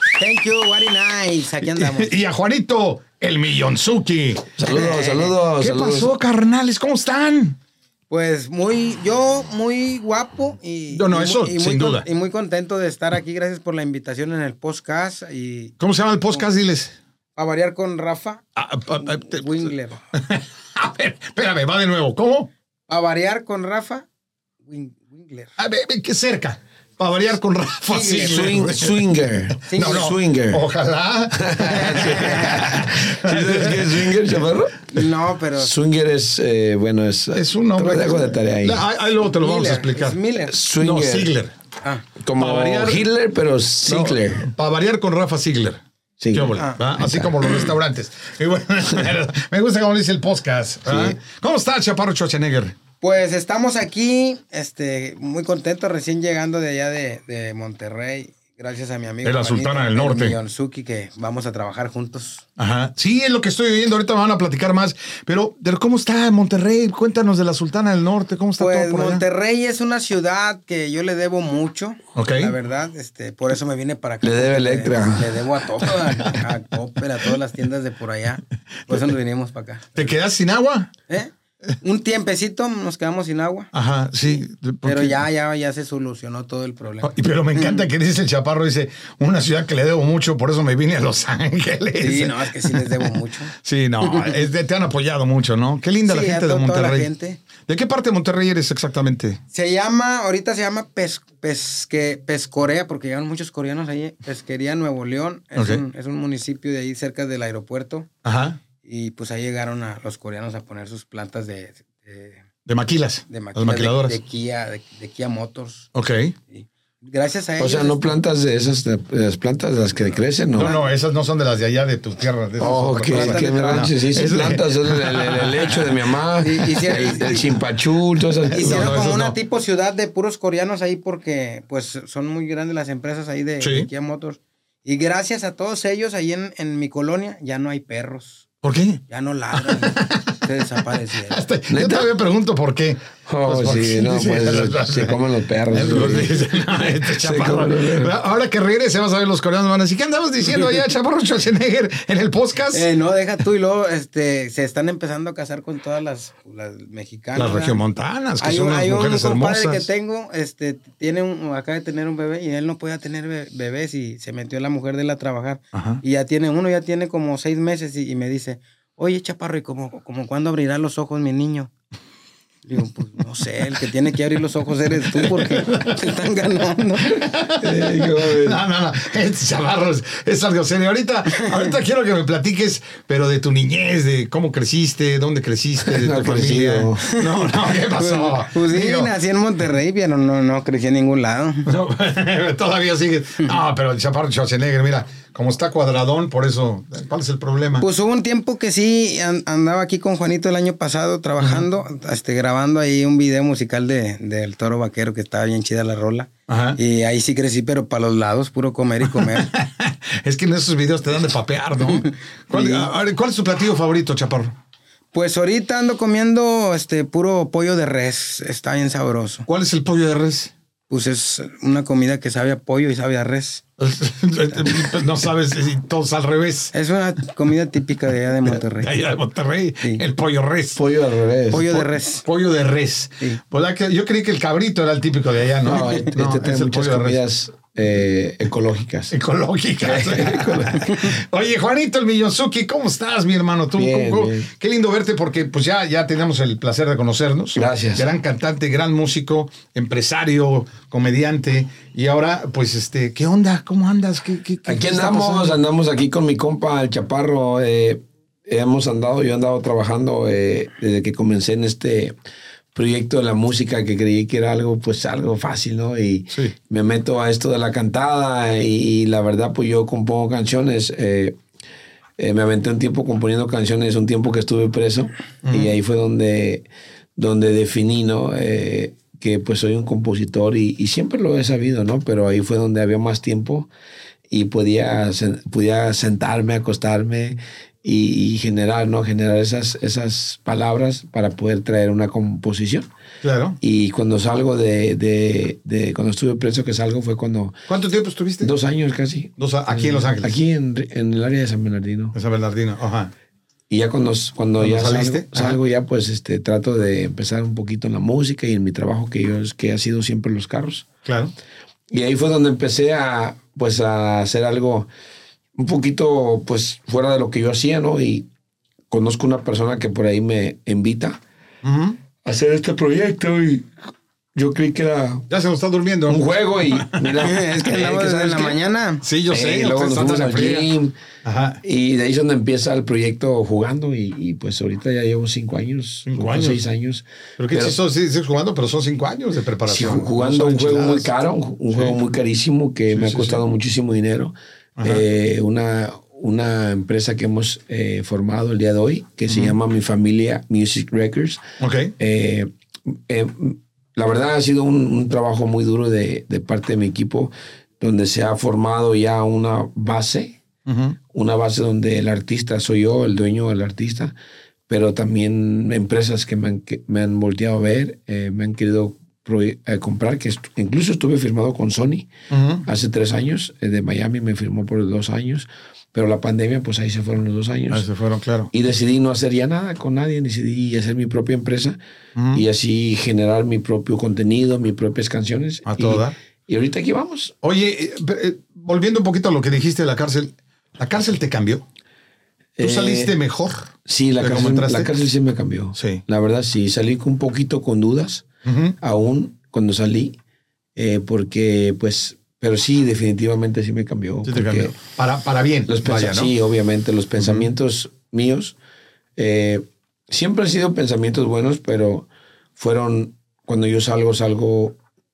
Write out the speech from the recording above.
Thank you, what a nice. Aquí andamos. y a Juanito el Millonzuki. Saludos, saludos, Eh, ¿Qué Oh, saludos. pasó, carnales? ¿Cómo están? Pues muy, yo muy guapo y, No, no, y eso, muy- y muy sin con- duda. Y muy contento de estar aquí. Gracias por la invitación en el podcast y ¿Cómo se llama el podcast? Diles. a variar con Rafa Ah, ah, ah, te- Wingler. A ver, espérame, va de nuevo. ¿Cómo? A variar con Rafa Wing- Wingler. A ver, qué cerca. Para variar con Rafa Sigue, Sigler. Swing, swinger. Singer. No, no. Swinger. Ojalá. ¿Sí sabes qué es swinger, chaparro? No, pero Swinger es, eh, bueno, es... Es un nombre. Te lo dejo de tarea ahí. La- ahí- ahí luego te lo vamos a Miller, explicar. es Miller. Swinger. No, Sigler. Ah, Como Para variar. Hitler, pero Sigler. Para variar con Rafa Sigler. Sí. Qué óvole, Ah, ¿va? Así como los restaurantes. Y bueno, me gusta cómo le dice el podcast. ¿va? Sí. ¿Cómo está, Chaparro Schwarzenegger? pues estamos aquí, este, muy contento, recién llegando de allá de, de Monterrey. Gracias a mi amigo. De la Juanito, Sultana del el Norte. Miyonzuki, que vamos a trabajar juntos. Ajá. Sí, es lo que estoy viviendo. Ahorita me van a platicar más. Pero, pero ¿cómo está Monterrey? Cuéntanos de la Sultana del Norte. ¿Cómo está Pues todo por allá? Monterrey es una ciudad que yo le debo mucho. Ok. La verdad, este, por eso me vine para acá. Le debe Electra. Le, le debo a todo, a, a Coppel, a todas las tiendas de por allá. Por eso nos vinimos para acá. ¿Te quedas sin agua? ¿Eh? Un tiempecito nos quedamos sin agua. Ajá, sí. porque- Pero ya, ya, ya se solucionó todo el problema. Ah, Y pero me encanta que dice el Chaparro, dice, una ciudad que le debo mucho, por eso me vine a Los Ángeles. Sí, no, es que sí les debo mucho. Sí, no, es de- te han apoyado mucho, ¿no? Qué linda la Sí, a gente de to- toda la Monterrey. gente. ¿De qué parte de Monterrey eres exactamente? Se llama, ahorita se llama pes, pesque, Pescorea, porque llegan muchos coreanos ahí. Pesquería Nuevo León. Es, Ok. un, es un municipio de ahí cerca del aeropuerto. Ajá. Y pues ahí llegaron a los coreanos a poner sus plantas de, de, De Maquilas. de maquila- Las maquiladoras. de, de Kia, de, de Kia Motors. Ok. Y gracias a ellos. O sea, no este, plantas de esas, de las plantas de las que crecen, ¿no? No, no, esas no son de las de allá de tu tierra. De esas Oh, otras que, cosas. que me No, manches, sí, sí, es de- plantas, el, el, el- el lecho de mi mamá, Y- y si- el, y- el chimpachul, todas esas Hicieron no, como esos una no. tipo ciudad de puros coreanos ahí porque pues son muy grandes las empresas ahí de, Sí. de Kia Motors. Y gracias a todos ellos ahí en, en mi colonia ya no hay perros, ¿Por qué? ya no ladran, se desaparecieron. Hasta- Este, yo todavía pregunto por qué. Oh, Pues, porque- sí, no, pues se comen los perros. Los güey. dicen, "No, este chaparro". comen los perros. Ahora que regrese, vas a ver los coreanos van a decir, ¿qué andamos diciendo allá, Chaparro Schwarzenegger, en el podcast? Eh, no, deja tú y luego este, se están empezando a casar con todas las, las mexicanas. Las ¿verdad? regiomontanas, que Hay son un, unas hay un mujeres compadre hermosas. que tengo, este, tiene un, acaba de tener un bebé y él no podía tener be- bebés y se metió la mujer de él a trabajar. Ajá. Y ya tiene uno, ya tiene como seis meses y, y me dice, oye Chaparro, ¿y como, como cuándo abrirá los ojos mi niño? Le Digo, pues no sé, el que tiene que abrir los ojos eres tú porque te están ganando. Ay, güey. No, no, no. Es chavarro, es- es algo serio. Ahorita, ahorita quiero que me platiques, pero de tu niñez, de cómo creciste, dónde creciste, de No tu he familia. crecido. No, no, ¿qué pasó? Pues sí, Digo, nací en Monterrey, pero no, no crecí en ningún lado. no, todavía sigue. No, pero el chaparro Schwarzenegger, mira, como está cuadradón, por eso, ¿cuál es el problema? Pues hubo un tiempo que sí an- andaba aquí con Juanito el año pasado trabajando, este, grabando ahí un video musical de del Toro Vaquero que estaba bien chida la rola. Ajá. Y ahí sí crecí, pero para los lados, puro comer y comer. es que en esos videos te dan de papear, ¿no? ¿Cuál, Sí. a ver, ¿cuál es tu platillo favorito, chaparro? pues ahorita ando comiendo este puro pollo de res, está bien sabroso. ¿Cuál es el pollo de res? Pues es una comida que sabe a pollo y sabe a res. Pues no sabes, si todos al revés. Es una comida típica de allá de Monterrey. De allá de Monterrey, Sí. el pollo res. Pollo al revés. Pollo de res. Pollo de res. Sí. Pues la que- yo creí que el cabrito era el típico de allá, ¿no? No, este No, tiene es el muchas pollo de res. comidas eh, ecológicas. Ecológicas. Oye, Juanito el Millonzuki, ¿cómo estás, mi hermano? Tú, Bien, ¿cómo- cómo- bien. Qué lindo verte porque pues ya, ya tenemos el placer de conocernos. Gracias. Gran cantante, gran músico, empresario, comediante. Y ahora, pues, este, ¿qué onda? ¿Cómo andas? ¿Qué, qué, qué- Aquí qué está andamos, pasando? andamos aquí con mi compa, el Chaparro. eh, hemos andado, yo he andado trabajando eh, desde que comencé en este proyecto de la música que creí que era algo, pues algo fácil, ¿no? Y Sí. me meto a esto de la cantada y, y la verdad, pues yo compongo canciones. eh, eh, me aventé un tiempo componiendo canciones, un tiempo que estuve preso y ahí fue donde, donde definí, ¿no? Eh, que pues soy un compositor y, y siempre lo he sabido, ¿no? Pero ahí fue donde había más tiempo y podía, sen- podía sentarme, acostarme y, y generar, ¿no? Generar esas, esas palabras para poder traer una composición. Claro. Y cuando salgo de, de- de- cuando estuve preso que salgo fue cuando, ¿Cuánto tiempo estuviste? dos años casi. Dos a- aquí en Los Ángeles. Aquí en, en el área de San Bernardino. En San Bernardino. Ajá. Y ya cuando, cuando ¿Cuándo ya saliste? salgo, Ajá. salgo ya pues este, trato de empezar un poquito en la música y en mi trabajo que yo, que ha sido siempre los carros. Claro. Y ahí fue donde empecé a, pues, a hacer algo un poquito, pues, fuera de lo que yo hacía, ¿no? Y conozco una persona que por ahí me invita Ujú. a hacer este proyecto y yo creí que era Ya se nos está durmiendo. un juego y... mira, Es que andaba eh, desde ¿sabes la qué? mañana. Sí, yo Eh, sé. y luego ustedes nos andan fuimos en al friega. gym. Ajá. Y de ahí es donde empieza el proyecto jugando y, y, pues ahorita ya llevo cinco años, Cinco o años. seis años. Pero qué sí son, sí, sigues jugando, pero son cinco años de Sí, preparación. jugando Son un juego muy enchiladas. caro, un un juego muy carísimo que Sí, me ha sí, costado sí. muchísimo dinero. Ajá. Eh, una, una empresa que hemos eh, formado el día de hoy, que se llama Mi Familia Music Records. Ok. Eh, eh, la verdad ha sido un, un trabajo muy duro de, de parte de mi equipo, donde se ha formado ya una base, Ujú. una base donde el artista soy yo, el dueño del artista, pero también empresas que me han, que me han volteado a ver, eh, me han querido pro- eh, comprar, que est- incluso estuve firmado con Sony Ujú. hace tres años, eh, de Miami me firmó por dos años, pero la pandemia, pues ahí se fueron los dos Ah, años. se fueron, claro. Y decidí no hacer ya nada con nadie, decidí hacer mi propia empresa Ujú. y así generar mi propio contenido, mis propias canciones. A Y- toda. Y, ahorita aquí vamos. Oye, eh, pero, eh, volviendo un poquito a lo que dijiste de la cárcel, ¿la cárcel te cambió? ¿Tú Eh, saliste mejor? Sí, la de cómo cárcel, entraste? la cárcel sí me cambió. Sí. La verdad, sí, salí con un poquito con dudas, Ujú. aún cuando salí, eh, porque pues, pero sí, definitivamente sí me cambió. Sí te porque- cambió. Para, para bien. Los pensa- vaya, ¿no? Sí, obviamente, los pensamientos míos eh, siempre han sido pensamientos buenos, pero fueron, cuando yo salgo, salgo,